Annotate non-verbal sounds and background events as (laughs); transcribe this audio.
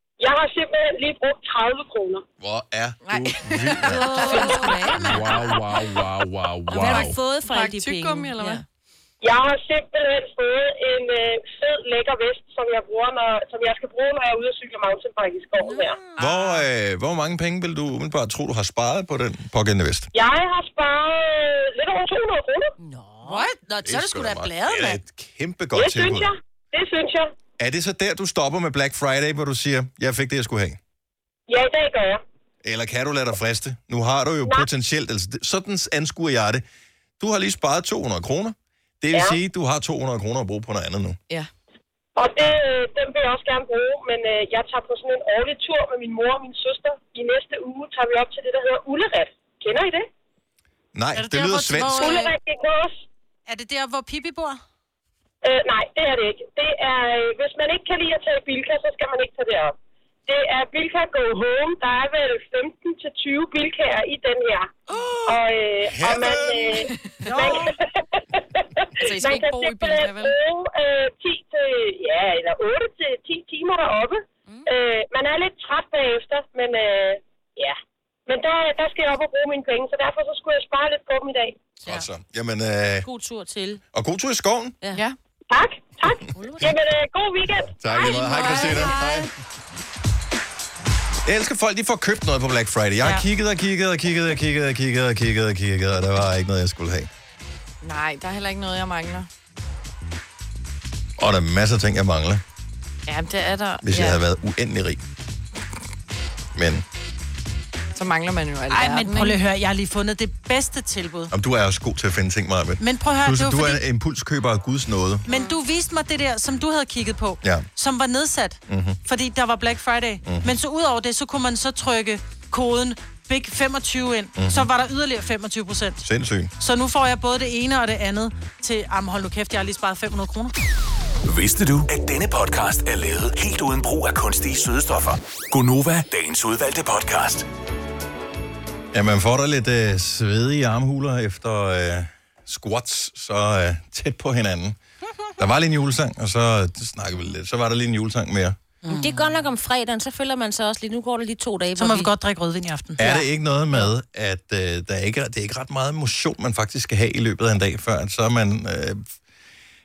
Jeg har simpelthen lige brugt 30 kroner. Hvor er Nej. Wow, wow, wow, wow, wow. fået fra alle de penge? Tyggegummi, eller hvad? Jeg har simpelthen fået en øh, fed, lækker vest, som jeg, bruger, når, som jeg skal bruge, når jeg er ude og cykle mountainbike i skoven her. Hvor, øh, hvor mange penge vil du umiddelbart tro, du har sparet på den pågældende vest? Jeg har sparet øh, lidt over 200 kroner. Nå, What? Nå, så er det sgu da bladet, Det er mand. et kæmpe godt det tilbud. synes jeg. Det synes jeg. Er det så der, du stopper med Black Friday, hvor du siger, jeg fik det, jeg skulle have? Ja, det gør jeg. Eller kan du lade dig friste? Nu har du jo Nej. potentielt, altså det- sådan anskuer jeg det. Du har lige sparet 200 kroner. Det vil ja. Ja. sige, du har 200 kroner at bruge på noget andet nu. Ja. Og det, øh, den vil jeg også gerne bruge, men øh, jeg tager på sådan en årlig tur med min mor og min søster. I næste uge tager vi op til det, der hedder Ulleret. Kender I det? Nej, det, det lyder svensk. Ulleret, det er også. Er det der, hvor Pippi bor? Øh, nej, det er det ikke. Det er, øh, hvis man ikke kan lide at tage Bilka, så skal man ikke tage det op. Det er Bilka Go Home. Der er vel 15-20 Bilkaer i den her. og, øh, og man, øh, man, kan, Altså, I skal man ikke kan bo i simpelthen Bilka, vel? bruge øh, 10 til, ja, eller 8 til 10 timer deroppe. Mm. Øh, man er lidt træt bagefter, men øh, ja. Men der, der skal jeg op og bruge mine penge, så derfor så skulle jeg spare lidt på dem i dag. Godt så. Jamen, øh, God tur til. og god tur i skoven. Ja. ja. Tak, tak. Jamen, øh, god weekend. Tak lige meget. Hej, Christina. Hej. Jeg elsker folk, de får købt noget på Black Friday. Jeg har Ja. ja. kigget og kigget og kigget og kigget og kigget og kigget og kigget, og der var ikke noget, jeg skulle have. Nej, der er heller ikke noget, jeg mangler. Og der er masser af ting, jeg mangler, Ja, det er der. hvis ja. ja. jeg havde været uendelig rig. Men Så mangler man jo alt. Nej, men prøv lige at høre, jeg har lige fundet det bedste tilbud. om du er også god til at finde ting, Marvind. Men prøv at høre, du, det var du fordi- er en impulskøber af Guds nåde. Men du viste mig det der, som du havde kigget på, Ja. som var nedsat, Mhm. fordi der var Black Friday. Mhm. Men så ud over det, så kunne man så trykke koden BIG25 ind. Mhm. Så var der yderligere 25 procent. Sindssygt. Så nu får jeg både det ene og det andet til, am hold nu kæft, jeg har lige sparet 500 kroner. Vidste du, at denne podcast er lavet helt uden brug af kunstige sødestoffer? Gonova, dagens udvalgte podcast. Ja, man får da lidt øh, svedige armhuler efter øh, squats, så øh, tæt på (laughs) hinanden. Der var lige en julesang, og så øh, snakkede vi lidt. Så var der lige en julesang mere. Mm. Det er godt nok om fredagen, så føler man sig også lige, nu går der lige to dage. Så må vi godt drikke rødvin i aften. Er det ikke noget med, at øh, der er ikke, det er ikke ret meget motion, man faktisk skal have i løbet af en dag, før at så er man, øh,